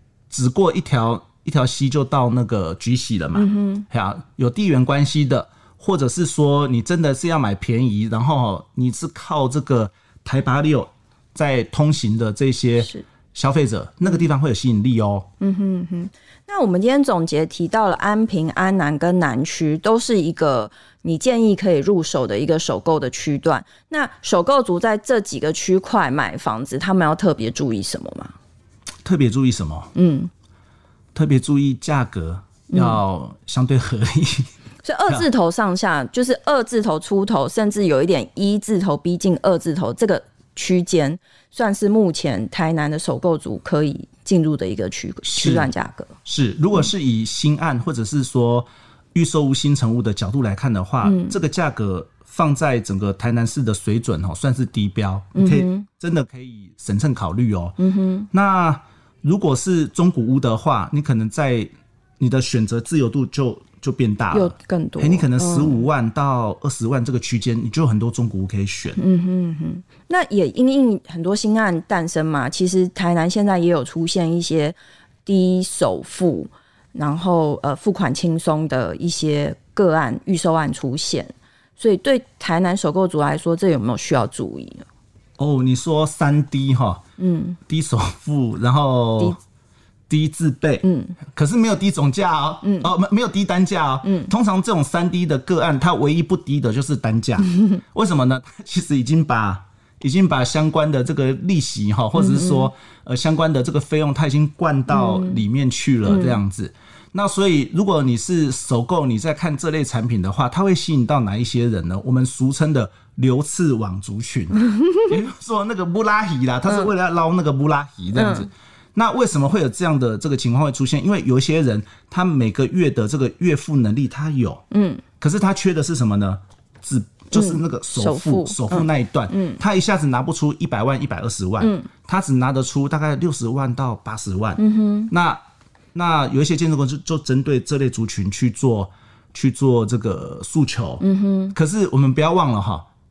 只过一条一条溪就到那个菊溪了嘛，嗯哼，啊，有地缘关系的，或者是说你真的是要买便宜，然后你是靠这个台八六在通行的这些消费者，那个地方会有吸引力哦，嗯哼、嗯、哼。那我们今天总结提到了安平、安南跟南区，都是一个你建议可以入手的一个首购的区段。那首购族在这几个区块买房子，他们要特别注意什么吗？特别注意什么？嗯，特别注意价格要相对合理。嗯、所以二字头上下，就是二字头出头，甚至有一点一字头逼近二字头这个区间，算是目前台南的首购族可以。进入的一个区区段价格是，如果是以新案或者是说预售无新成屋的角度来看的话，嗯、这个价格放在整个台南市的水准哦，算是低标，嗯、你可以真的可以审慎考虑哦。嗯哼，那如果是中古屋的话，你可能在你的选择自由度就就变大了，又更多。哎、欸，你可能十五万到二十万这个区间，嗯、你就有很多中古屋可以选。嗯哼、嗯、哼。那也因应很多新案诞生嘛，其实台南现在也有出现一些低首付，然后呃付款轻松的一些个案预售案出现，所以对台南首购族来说，这有没有需要注意呢？哦，你说三低哈，嗯，低首付，然后低自备，嗯，可是没有低总价哦，嗯，哦没没有低单价哦，嗯，通常这种三低的个案，它唯一不低的就是单 价，嗯、为什么呢？ 它其实已经把已经把相关的这个利息嗯哈，或者是说呃相关的这个费用，它已经灌到里面去了，这样子。嗯嗯那所以，如果你是首购，你在看这类产品的话，它会吸引到哪一些人呢？我们俗称的流刺网族群， 也就是说那个布拉提啦，他是为了要捞那个布拉提这样子。那为什么会有这样的这个情况会出现？因为有一些人他每个月的这个月付能力他有，嗯，可是他缺的是什么呢？自就是那个首首付，付首付那一段，嗯，他一下子拿不出一百万、一百二十万，他只拿得出大概六十万到八十万，嗯哼，那那有一些建筑公司就针对这类族群去做去做这个诉求，嗯哼，可是我们不要忘了哈。